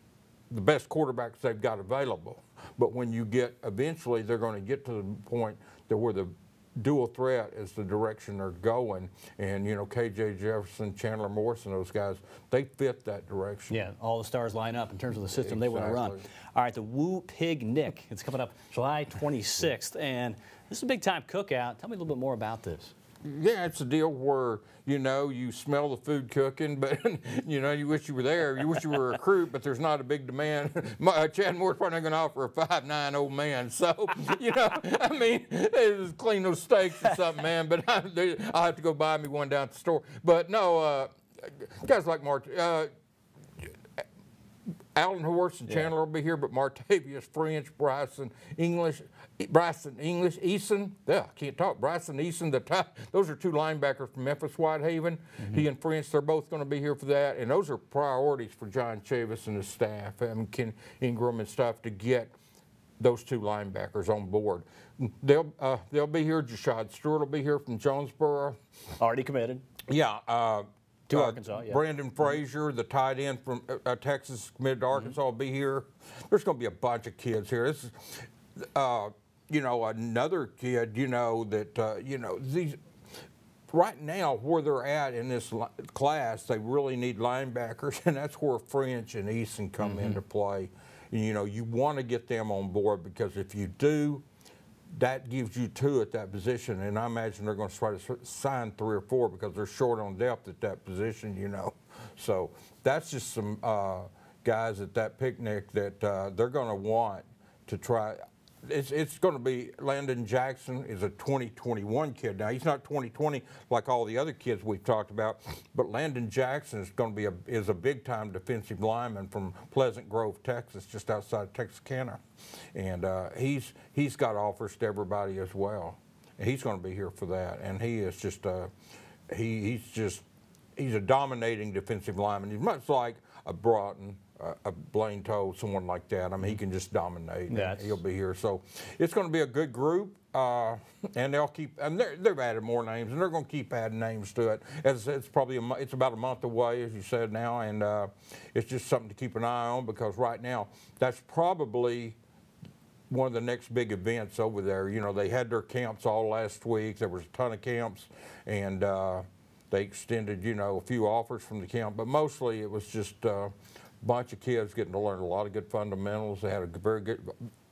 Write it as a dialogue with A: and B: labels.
A: the best quarterbacks they've got available. But when you get, eventually, they're going to get to the point that where the dual threat is the direction they're going. And, you know, KJ Jefferson, Chandler Morris, those guys, they fit that direction.
B: Yeah, all the stars line up in terms of the system they want to run. All right, the Woo Pig Nick. It's coming up July 26th, and this is a big time cookout. Tell me a little bit more about this.
A: Yeah, it's a deal where you know you smell the food cooking, but you know you wish you were there. You wish you were a recruit, but there's not a big demand. My, Chad Morris probably not going to offer a five nine old man, so you know I mean just clean those steaks or something, man. But I, I'll have to go buy me one down at the store. But no, uh, guys like Mark. Uh, Alan Horse and Chandler will be here, but Martavius French, Bryson English, Bryson English, Eason. Yeah, I can't talk. Bryson Eason. The top, those are two linebackers from Memphis Whitehaven. He and French, they're both going to be here for that, and those are priorities for John Chavis and his staff, and Ken Ingram and stuff to get those two linebackers on board. They'll uh, they'll be here. Jashad Stewart will be here from Jonesboro.
B: Already committed.
A: Yeah. Uh,
B: To
A: uh,
B: Arkansas, yeah.
A: Brandon Frazier, the tight end from uh, uh, Texas, committed to Arkansas, will be here. There's going to be a bunch of kids here. This is, uh, you know, another kid, you know, that, uh, you know, these. Right now, where they're at in this li- class, they really need linebackers, and that's where French and Eason come into play. And, you know, you want to get them on board because if you do, that gives you two at that position, and I imagine they're going to try to sign three or four because they're short on depth at that position, you know. So that's just some uh, guys at that picnic that uh, they're going to want to try. It's, it's going to be Landon Jackson is a 2021 kid. Now he's not 2020 like all the other kids we've talked about, but Landon Jackson is going to be a is a big time defensive lineman from Pleasant Grove, Texas, just outside Texarkana, and uh, he's he's got offers to everybody as well. He's going to be here for that, and he is just uh, he he's just he's a dominating defensive lineman. He's much like a Broughton, a Blaine Toll, someone like that. I mean, he can just dominate.
B: That's-
A: He'll be here, so it's going to be a good group. Uh, and they'll keep, and they're, they've added more names, and they're going to keep adding names to it. As it's probably a, it's about a month away, as you said now, and uh, it's just something to keep an eye on because right now that's probably one of the next big events over there. You know, they had their camps all last week. There was a ton of camps, and uh, they extended, you know, a few offers from the camp, but mostly it was just uh, bunch of kids getting to learn a lot of good fundamentals. They had a very good